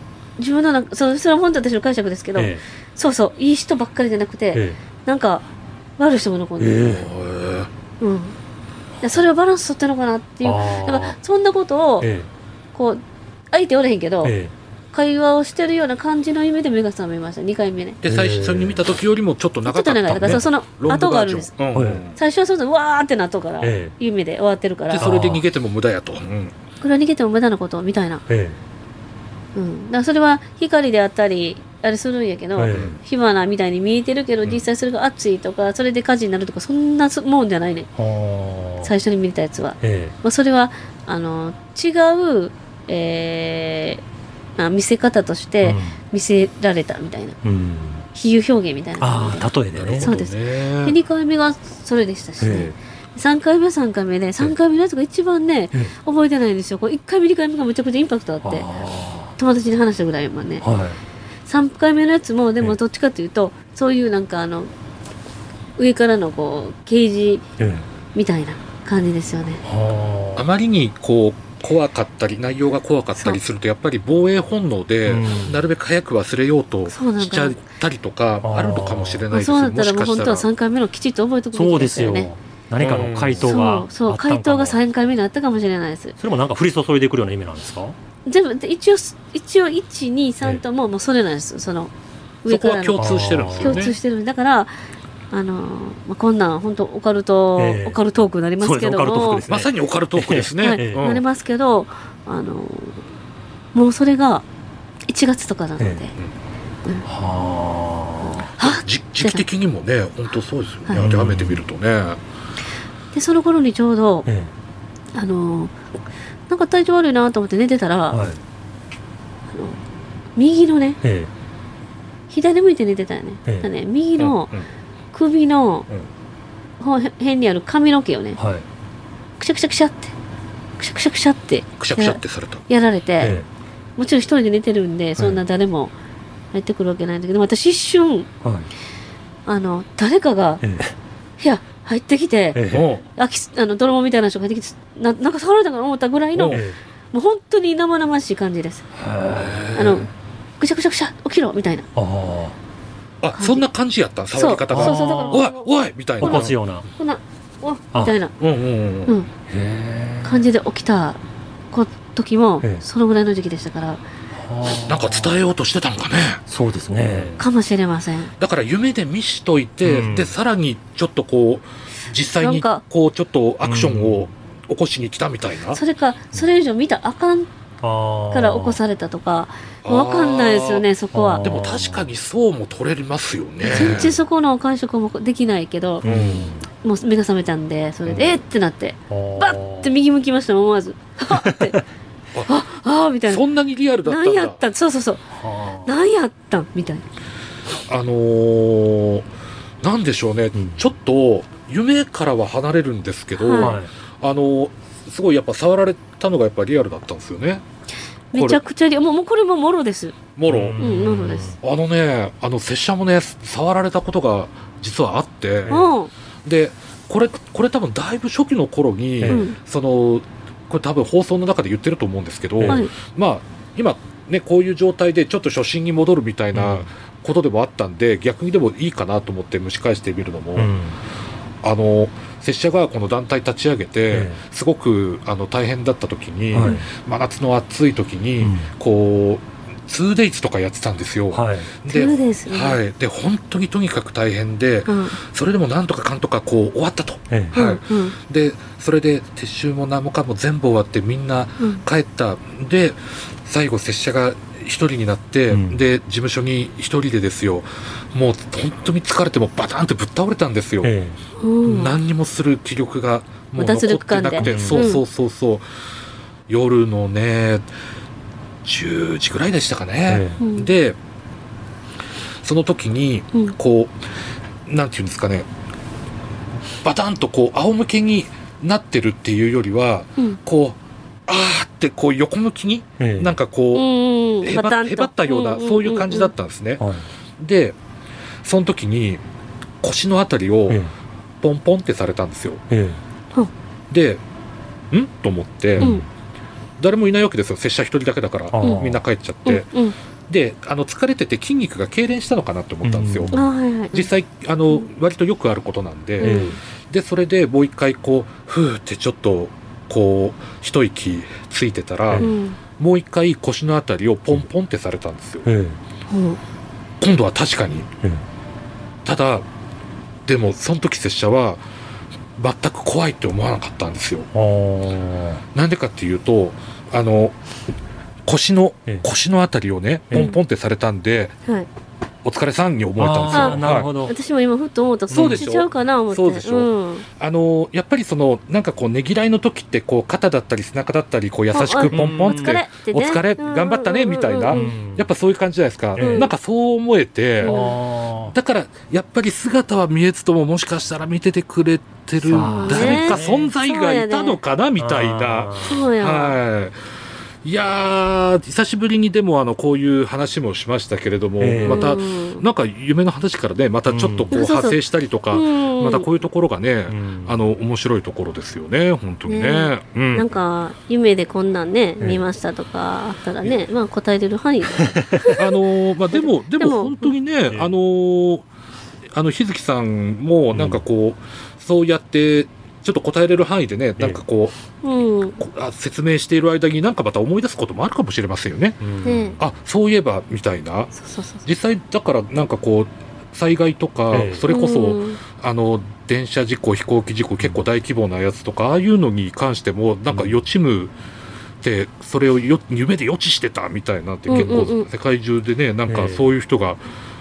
自分の中そうそれは本当私の解釈ですけえど、えそうそういい人ばっかりじゃなくて、えなんか悪い人も残る、えへえうんいやそれはバランス取ってるのかなっていうあーだからそんなことを、えこう相手おれへんけど、ええ会話をしてるような感じの夢で目が覚めました2回目ねえで最初に見た時よりもちょっとちょっ長かとった長いだからそうそのロング後がバあーるジんですョンうはいん最初はそうだわーってなっとから、え夢で終わってるからでそれで逃げても無駄やと、うんこれは逃げても無駄なことみたいな、ええうん、だからそれは光であったりあれするんやけど、え火花みたいに見えてるけど実際それが熱いとかそれで火事になるとかそんなそもんじゃないねえはあ最初に見たやつは、えまあ、それはあの違う、えーまあ、見せ方としえて見せられたみたいな、うんうん比喩表現みたいなあ感あ例えでなるほどねねそうですじで2回目がそれでしたし、ねえ3回目は3回目で3回目のやつが一番ね、え覚えてないんですよこれ1回目2回目がめちゃくちゃインパクトあってあ友達に話したぐらいまでねあはい3回目のやつもでええもどっちかというとそういうなんかあの上からのこうケージええみたいな感じですよねはあまりにこう怖かったり内容が怖かったりするとやっぱり防衛本能でうんなるべく早く忘れようとそうなんかしちゃったりとかあーあるのかもしれないまあ、ですそうなったもらしもうかし本た当はら3回目のきちっと覚えておくべきそうですよたね何かの回答があったんかそもうそう回答が3回目になったかもしれないですそれもなんか降り注いでくるような意味なんですか全部で一応一応123とももうそれなんですよその上そこかはらの共通してるんですよ共ね通してるんでだからあの、まあ、こんなん本当オカルト、ええオカルトークになりますけそうでどすオカルトトークもですねまさにオカルトークですはね、いええなりうんますけどあのもうそれが1月とかなので、えははっじ時期的にもね本当そうですよね、はい当てはめてみるとね、でその頃にちょうどあえあのなんか体調悪いなと思って寝てたら、えはい右のねえ左向いて寝てたよね,、ええね右のうんうん首のうんほ辺にある髪の毛をねえはいくしゃくしゃくしゃってくしゃくしゃくしゃってくしゃくしゃってされたやられて、えもちろん一人で寝てるんでそんな誰も入ってくるわけないんだけど私一瞬えはいあの誰かがえ部屋入ってきて、えええおう空き巣あの泥棒みたいな人が出てきてななんか触られたかな思ったぐらいのおもえう本当に生々しい感じですあのぐしゃぐしゃぐしゃ起きろみたいなあああそんな感じやった触そりうそう方そうがだからおいおいみたい起なこすようなこんなおみあたいな、うんうんううんん、感じで起きたこ時もええそのぐらいの時期でしたからなんか伝えようとしてたのかねそうですねかもしれませんだから夢で見しといて、うんでさらにちょっとこう実際なんにかこうちょっとアクションを起こしに来たみたいな、それかそれ以上見たらあかんああから起こされたとかあーわかんないですよねそこあはーでも確かにそうも取れますよね全然そこの解釈もできないけどうんもう目が覚めたんでそれで、うんえっってなってあーバッて右向きました思わ ずあっってああーみたいなそんなにリアルだったんだ何やったんそうそうそうはあ何やったんみたいなあのー、なんでしょうね、んちょっと夢からは離れるんですけど、はいはいあのーすごいやっぱ触られたのがやっぱリアルだったんですよねめちゃくちゃリもうもうこれももろですもろ、ううんんもろですあのねあの拙者もね触られたことが実はあってう、んでこれこれ多分だいぶ初期の頃に、えうえんそのこれ多分放送の中で言ってると思うんですけど、ええはいまあ今ねこういう状態でちょっと初心に戻るみたいなことでもあったんで、逆にでもいいかなと思って蒸し返してみるのも、うんあの拙者がこの団体立ち上げて、えすごくあの大変だった時に、はい真夏の暑い時に、うんこう 2days とかやってたんですよ。はいでそうですねはい、で本当にとにかく大変で、うんそれでもなんとかかんとかこう終わったと、ええはい、うんうんでそれで撤収も何もかも全部終わってみんなうん帰ったで最後拙者が一人になって、うんで事務所に一人でですよもう本当に疲れてもバタンってぶっ倒れたんですよ、えうん何にもする気力がもうまた残脱って力感なでくて、うんそうそうそうそう、夜のね10時ぐらいでしたかねえ、ええでその時にうんこう、なんていうんですかねバタンとこう仰向けになってるっていうよりはうんこうあーってこう横向きに、ええなんかこう、うんへばへばったような、そういう感じだったんですね。はいで、その時に腰のあたりをえポンポンってされたんですよ。えで、んと思って、うんうん誰もいないわけですよ。拙者一人だけだからああ、みんな帰っちゃって。うんうんで、あの疲れてて筋肉が痙攣したのかなって思ったんですよ。うんあはいはい実際、あの、うん割とよくあることなんえで、えで、それでもう一回こう、ふーってちょっと、こう、一息ついてたら、ううんもう一回腰のあたりをポンポンってされたんですよ。ええうん今度は確かにええただでもその時拙者は全く怖いって思わなかったんですよああなんでかっていうとあの腰の、ええ腰のあたりをねええポンポンってされたんで、はいお疲れさんに思えたんですよああなるはいほど、私も今ふっと思ったそうそでっしょちちゃうかな思ってそうでしょうんあのやっぱりそのなんかこうねぎらいの時ってこう肩だったり背中だったりこう優しくポンポンっおて、疲れってねお疲れ頑張ったねみたいなうんううんうんんやっぱそういう感じじゃないですか、ええなんかそう思えて、うんあだから、やっぱり姿は見えずとももしかしたら見ててくれてるそうね誰か存在がいたのかな、みーたいな。あそうやわはい。いやー、久しぶりにでもあの、こういう話もしましたけれども、ええまたう、んなんか夢の話からね、またちょっとこううんそうそう派生したりとか、うんまたこういうところがね、ーうんあの、面白いところですよね、本当にね。ねうなんん。か夢でこんなんね、ええ見ましたとかあったらね、まあ答えれる 範囲で。あのーまあ、で も、ででもも本当にね、えあのーあの、日月さんも、なんかこう、そうやって、ちょっと答えれる範囲でね、なんかこう、うん。こあ説明している間になんかまた思い出すこともあるかもしれませんよね。うんねあ、そういえば、みたいな。そうそうそうそう。実際、だからなんかこう、災害とか、ええそれこそ、うんあの、電車事故、飛行機事故、結構大規模なやつとか、ああいうのに関しても、なんか予知夢って、それをよ夢で予知してたみたいなんて、うんう結んうん構世界中でね、なんえかえそういう人が